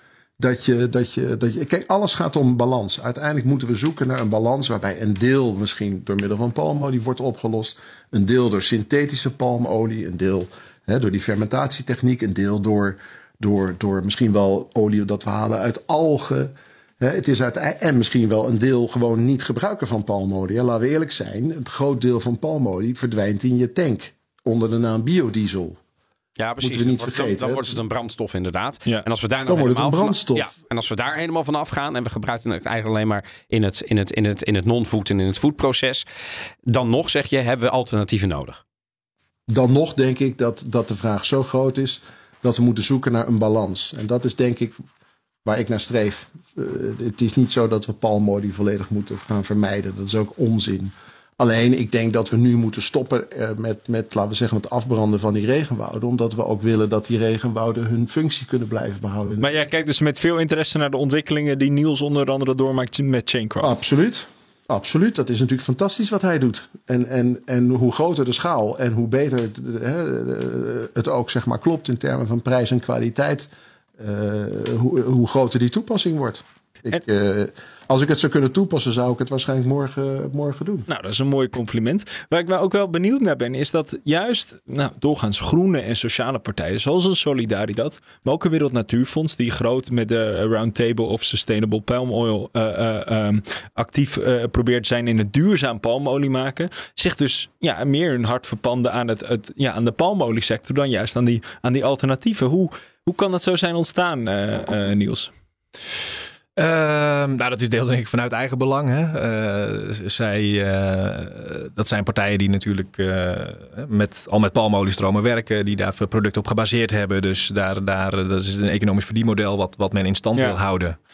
dat je, dat, je, dat je. Kijk, alles gaat om balans. Uiteindelijk moeten we zoeken naar een balans waarbij een deel misschien door middel van palmolie wordt opgelost, een deel door synthetische palmolie, een deel hè, door die fermentatietechniek, een deel door, door, door misschien wel olie dat we halen uit algen. Hè, het is uit, en misschien wel een deel gewoon niet gebruiken van palmolie. Laten we eerlijk zijn, het groot deel van palmolie verdwijnt in je tank onder de naam biodiesel. Ja, precies. Moeten we niet dan, wordt, vergeten, dan hè? wordt het een brandstof inderdaad. Ja. En als we daar nou Dan wordt het een brandstof. Van, ja, en als we daar helemaal van afgaan en we gebruiken het eigenlijk alleen maar in het, in het, in het, in het non-food en in het foodproces, dan nog zeg je, hebben we alternatieven nodig. Dan nog denk ik dat, dat de vraag zo groot is dat we moeten zoeken naar een balans. En dat is denk ik waar ik naar streef. Eh, het is niet zo dat we palmolie volledig moeten gaan vermijden. Dat is ook onzin. Alleen ik denk dat we nu moeten stoppen eh, met, met, laten we zeggen, het afbranden van die regenwouden. Omdat we ook willen dat die regenwouden hun functie kunnen blijven behouden. Maar jij kijkt dus met veel interesse naar de ontwikkelingen die Niels onder andere doormaakt met Chaincraft. Absoluut. Absoluut. Dat is natuurlijk fantastisch wat hij doet. En, en, en hoe groter de schaal en hoe beter het, hè, het ook zeg maar, klopt in termen van prijs en kwaliteit, eh, hoe, hoe groter die toepassing wordt. Ik, eh, als ik het zou kunnen toepassen, zou ik het waarschijnlijk morgen, morgen doen. Nou, dat is een mooi compliment. Waar ik wel ook wel benieuwd naar ben, is dat juist nou, doorgaans groene en sociale partijen, zoals een Solidaridad, maar ook een Wereld Natuurfonds, die groot met de Roundtable of Sustainable Palm Oil eh, eh, ehm, actief eh, probeert te zijn in het duurzaam palmolie maken, zich dus ja, meer hun hart verpanden aan, het, het, ja, aan de palmoliesector dan juist aan die, aan die alternatieven. Hoe, hoe kan dat zo zijn ontstaan, Niels? Ehm, nou, dat is deel denk ik vanuit eigen belang. Hè. Eh, zij, eh, dat zijn partijen die natuurlijk eh, met, al met palmoliestromen werken, die daar producten op gebaseerd hebben. Dus daar, daar, dat is een economisch verdienmodel wat, wat men in stand Ja. wil houden.